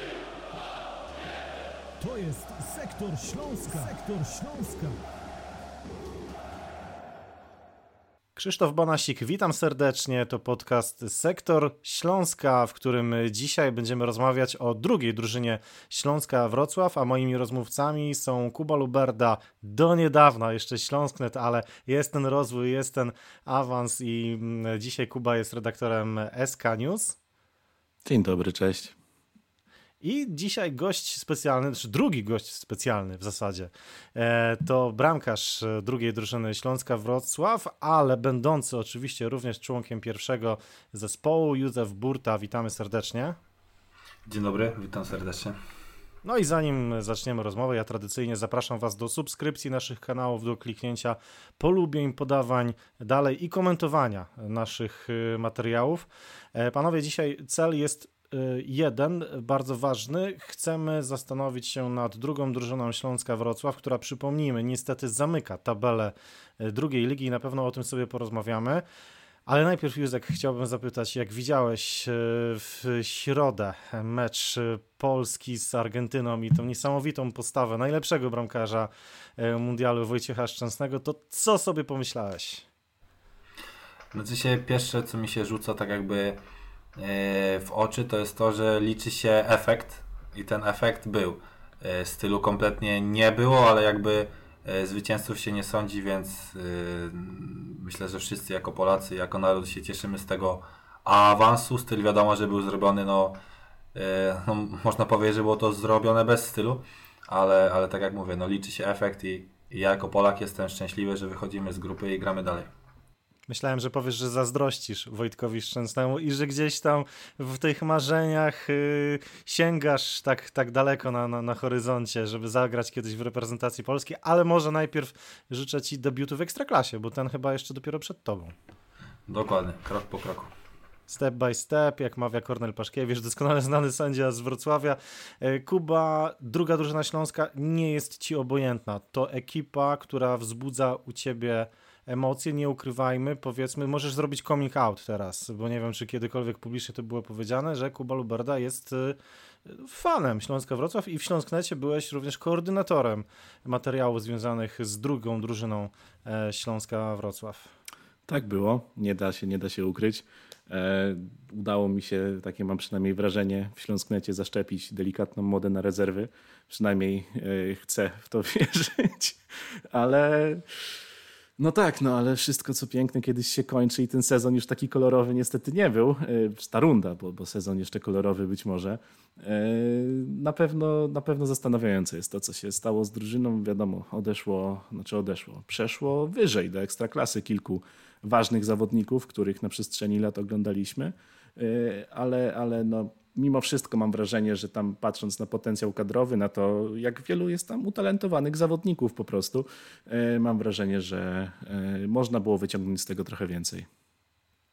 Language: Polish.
To jest Sektor Śląska. Sektor Śląska. Krzysztof Banasik, witam serdecznie. To podcast Sektor Śląska, w którym dzisiaj będziemy rozmawiać o drugiej drużynie Śląska Wrocław, a moimi rozmówcami są Kuba Luberda, do niedawna jeszcze Śląsknet, ale jest ten rozwój, jest ten awans i mm, dzisiaj Kuba jest redaktorem SK News. Dzień dobry, cześć. I dzisiaj gość specjalny, czy znaczy drugi gość specjalny w zasadzie, e, to bramkarz drugiej drużyny Śląska Wrocław, ale będący oczywiście również członkiem pierwszego zespołu, Józef Burta. Witamy serdecznie. Dzień dobry, witam serdecznie. No i zanim zaczniemy rozmowę, ja tradycyjnie zapraszam Was do subskrypcji naszych kanałów, do kliknięcia polubień, podawań dalej i komentowania naszych y, materiałów. E, panowie, dzisiaj cel jest jeden, bardzo ważny. Chcemy zastanowić się nad drugą drużyną Śląska Wrocław, która przypomnijmy, niestety zamyka tabelę y, drugiej ligi i na pewno o tym sobie porozmawiamy. Ale najpierw, Józek, chciałbym zapytać, jak widziałeś y, w środę mecz Polski z Argentyną i tą niesamowitą postawę najlepszego bramkarza mundialu Wojciecha Szczęsnego, to co sobie pomyślałeś? No dzisiaj pierwsze, co mi się rzuca, tak jakby E, w oczy, to jest to, że liczy się efekt i ten efekt był. E, stylu kompletnie nie było, ale jakby e, zwycięzców się nie sądzi, więc myślę, że wszyscy jako Polacy, jako naród się cieszymy z tego awansu. Styl wiadomo, że był zrobiony, no, no można powiedzieć, że było to zrobione bez stylu, ale, ale tak jak mówię, no liczy się efekt i, i ja jako Polak jestem szczęśliwy, że wychodzimy z grupy i gramy dalej. Myślałem, że powiesz, że zazdrościsz Wojtkowi Szczęsnemu i że gdzieś tam w tych marzeniach yy, sięgasz tak, tak daleko na, na, na, horyzoncie, żeby zagrać kiedyś w reprezentacji polskiej, ale może najpierw życzę Ci debiutu w Ekstraklasie, bo ten chyba jeszcze dopiero przed Tobą. Dokładnie, krok po kroku step by step, jak mawia Kornel Paszkiewicz, doskonale znany sędzia z Wrocławia. E, Kuba, druga drużyna śląska nie jest ci obojętna. To ekipa, która wzbudza u ciebie emocje, nie ukrywajmy, powiedzmy, możesz zrobić coming out teraz, bo nie wiem, czy kiedykolwiek publicznie to było powiedziane, że Kuba Luberda jest y, fanem Śląska Wrocław i w Śląsknecie byłeś również koordynatorem materiałów związanych z drugą drużyną e, Śląska Wrocław. Tak było, nie da się, nie da się ukryć. E, udało mi się, takie mam przynajmniej wrażenie, w Śląsknecie zaszczepić delikatną modę na rezerwy. Przynajmniej e, chcę w to wierzyć, ale no tak, no ale wszystko co piękne kiedyś się kończy i ten sezon już taki kolorowy niestety nie był. E, ta runda, bo, bo sezon jeszcze kolorowy być może. E, na pewno, na pewno zastanawiające jest to, co się stało z drużyną. Wiadomo, odeszło, znaczy odeszło, przeszło wyżej do ekstraklasy kilku ważnych zawodników, których na przestrzeni lat oglądaliśmy, e, ale, ale no, mimo wszystko mam wrażenie, że tam patrząc na potencjał kadrowy, na to, jak wielu jest tam utalentowanych zawodników po prostu, e, mam wrażenie, że e, można było wyciągnąć z tego trochę więcej.